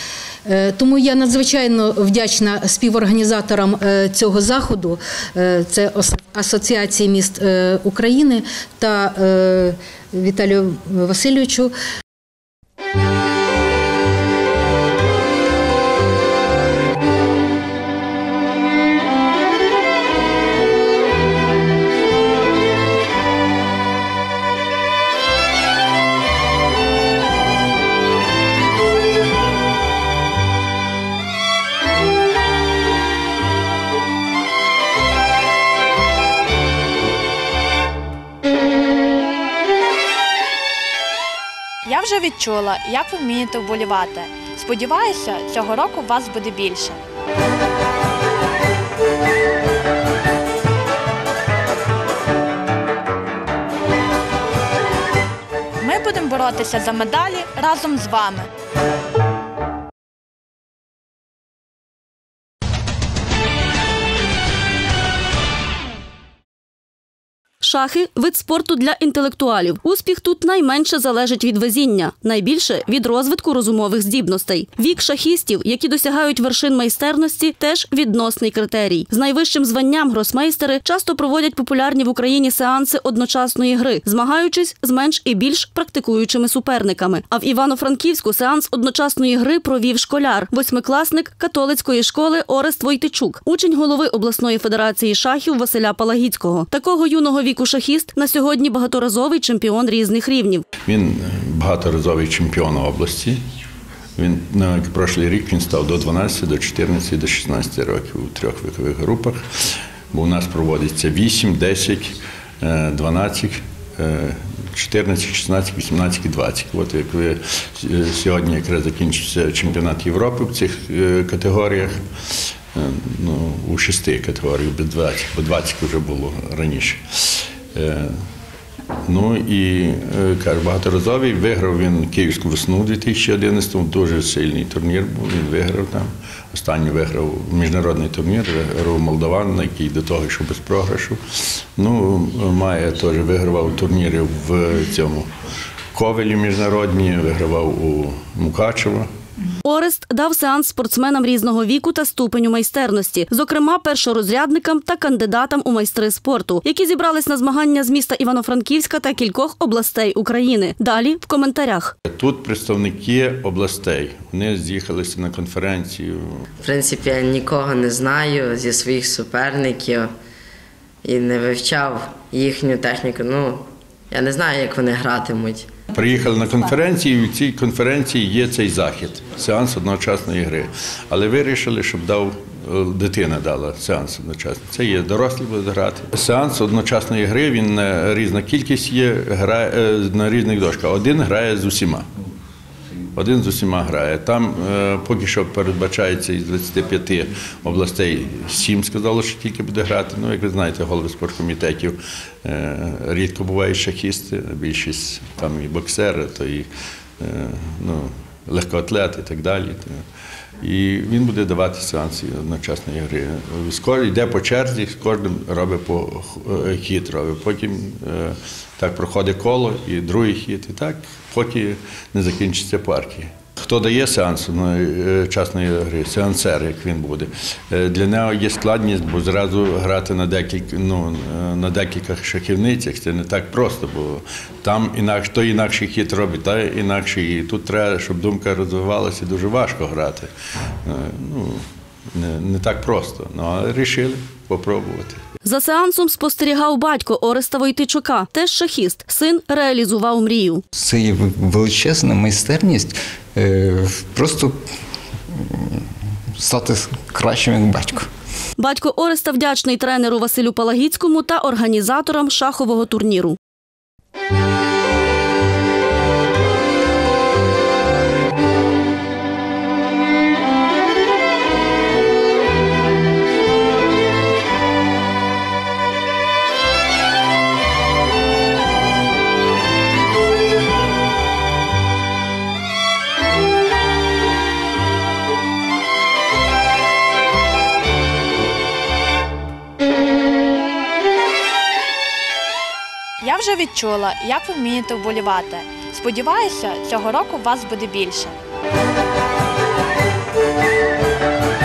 Е, Тому я надзвичайно вдячна співорганізаторам е, цього заходу. Е, Це Асоціації міст України та Віталію Васильовичу. Відчула, як ви вмієте вболівати. Сподіваюся, цього року вас буде більше. Ми будемо боротися за медалі разом з вами. Шахи вид спорту для інтелектуалів. Успіх тут найменше залежить від везіння, найбільше від розвитку розумових здібностей. Вік шахістів, які досягають вершин майстерності, теж відносний критерій. З найвищим званням гросмейстери часто проводять популярні в Україні сеанси одночасної гри, змагаючись з менш і більш практикуючими суперниками. А в Івано-Франківську сеанс одночасної гри провів школяр, восьмикласник католицької школи Орест Войтичук, учень голови обласної федерації шахів Василя Палагіцького. Такого юного віку шахіст на сьогодні багаторазовий чемпіон різних рівнів. Він багаторазовий чемпіон області. Він на прошлий рік він став до 12, до 14, до 16 років у трьох вікових групах. Бо у нас проводиться 8, 10, е, 12, е, 14, 16, 18 і 20. От як ви е, сьогодні якраз закінчився чемпіонат Європи в цих е, категоріях. Е, Ну, у шести категоріях, без 20, бо 20 вже було раніше. Е, Ну і е, кажу, багаторазовий виграв він Київську весну у 2011-му, дуже сильний турнір був. Він виграв там. Останній виграв міжнародний турнір, виграв Молдаван, який до того, що без програшу. Ну, має теж вигравав турніри в цьому Ковелі міжнародні, вигравав у Мукачево. Орест дав сеанс спортсменам різного віку та ступеню майстерності, зокрема першорозрядникам та кандидатам у майстри спорту, які зібрались на змагання з міста Івано-Франківська та кількох областей України. Далі в коментарях. Тут представники областей. Вони з'їхалися на конференцію. В принципі, я нікого не знаю зі своїх суперників і не вивчав їхню техніку. Ну, я не знаю, як вони гратимуть. Приїхали на конференцію, і в цій конференції є цей захід, сеанс одночасної гри. Але вирішили, щоб дав е, дитина дала сеанс одночасний. Це є дорослі будуть грати. Сеанс одночасної гри він е, різна кількість є, грає е, на різних дошках. Один грає з усіма. Один з усіма грає. Там е, поки що передбачається із 25 областей 7 сказали, що тільки буде грати. Ну, як ви знаєте, голови спорткомітетів е, рідко бувають шахісти, більшість там і боксери, то і е, ну, легкоатлети і так далі. І він буде давати сеанси одночасної гри. Йде по черзі, з кожним робить по е, хід, робить. Потім е, так проходить коло і другий хід, і так, поки не закінчиться партія. Хто дає сеанс одночасної гри, сеансер, як він буде. Е, Для нього є складність, бо зразу грати на декілька, ну, е, на декілька шахівницях це не так просто, бо там інакше, той інакший хід робить, та інакший. І тут треба, щоб думка розвивалася, дуже важко грати. Е, Ну, не, не так просто. Ну, але вирішили спробувати. За сеансом спостерігав батько Ореста Войтичука, теж шахіст. Син реалізував мрію. Це є величезна майстерність. е, Просто стати кращим як батько. Батько Ореста вдячний тренеру Василю Палагіцькому та організаторам шахового турніру. Відчула, як ви вмієте вболівати. Сподіваюся, цього року вас буде більше.